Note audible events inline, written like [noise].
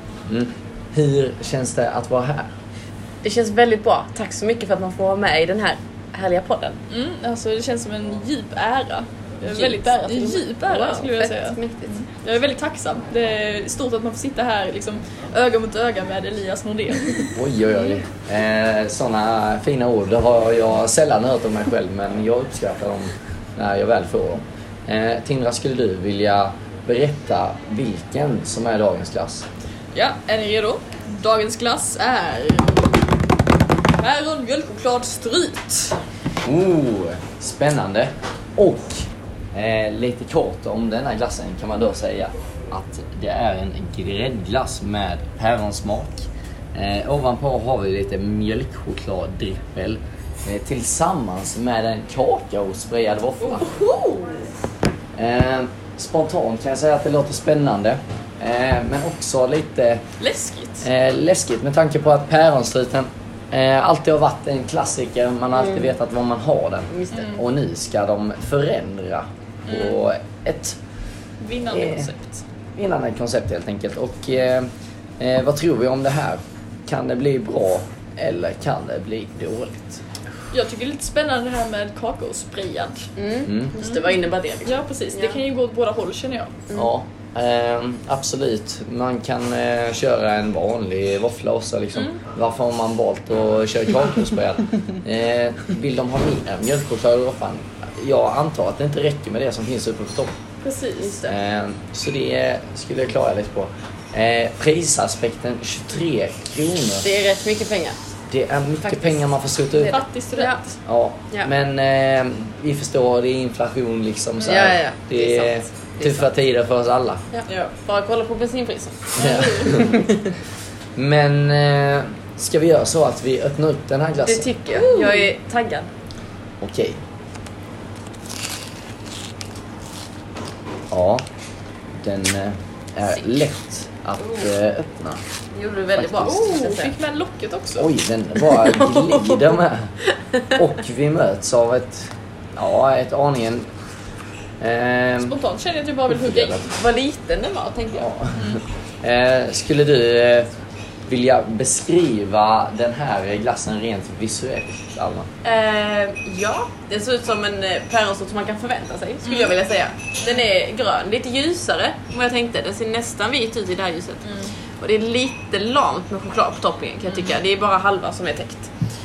mycket. Mm. Hur känns det att vara här? Det känns väldigt bra. Tack så mycket för att man får vara med i den här härliga podden. Mm, alltså det känns som en djup ära. Jag är Djup väldigt, ära till och med. djup ära Wow, skulle jag fett säga. mäktigt. Jag är väldigt tacksam. Det är stort att man får sitta här liksom, öga mot öga med Elias Nordén. Oj, oj, oj. Eh, Sådana fina ord det har jag sällan hört om mig själv men jag uppskattar dem när jag väl får dem. Eh, Tindra, skulle du vilja berätta vilken som är dagens glass? [laughs] ja, är ni redo? Dagens glass är päron, mjölkchoklad, stryt. Oh, spännande! Och eh, lite kort om denna glassen kan man då säga att det är en gräddglass med päronsmak. Eh, ovanpå har vi lite mjölkchokladdrippel eh, tillsammans med en kakaosprayad våffla. Eh, spontant kan jag säga att det låter spännande. Eh, men också lite Läskigt. eh, läskigt med tanke på att päronstruten eh, alltid har varit en klassiker. Man har alltid vetat var man har den. Mm. Just det. Mm. Och nu ska de förändra på ett Vinnande Eh. koncept. vinnande koncept helt enkelt. Och eh, eh, vad tror vi om det här? Kan det bli bra eller kan det bli dåligt? Jag tycker det är lite spännande det här med kakosprayad. Mm. Just det, vad innebär det? Liksom? Ja precis, det Ja. kan ju gå åt båda håll känner jag. Mm. Ja, ehm, absolut. Man kan eh, köra en vanlig våffla också. Liksom. Mm. Varför har man valt att köra [laughs] kakaospröd? eh, vill de ha mer mjölkchoklad eller vad fan? Jag antar att det inte räcker med det som finns uppe på topp. Precis. Eh, så det eh, skulle jag klara lite på. Eh, prisaspekten 23 kronor. Det är rätt mycket pengar. Det är mycket Faktiskt. pengar man får skjuta ut. Fattig student. Ja, Ja. men eh, vi förstår det är inflation liksom. Så här. Ja, ja, ja. Det Det är är, sant. Det är tuffa tider för oss alla. Ja. Bara kolla på bensinpriset. Ja. [laughs] Men eh, ska vi göra så att vi öppnar upp den här Det glassen? tycker jag. Jag är typ- taggad. Okej. Ja, den eh, är lätt Oh. att eh, öppna. Det gjorde du väldigt bra. Faktiskt. måste Oh, jag säga. fick med locket också. Oj, den bara glider med. Och vi möts av ett, ja, ett aningen... ehm, Spontant känner jag att jag bara vill hugga in. Vad liten den var tänkte jag. Ja. Eh, Skulle du eh, vilja beskriva den här glassen rent visuellt, Alma? Eh, ja, den ser ut som en eh, päronsort som man kan förvänta sig skulle jag Mm. vilja säga. Den är grön, lite ljusare än vad jag tänkte. Den ser nästan vit ut i det här ljuset. Mm. Och det är lite lamt med choklad på toppingen kan jag tycka. Det är bara halva som är täckt.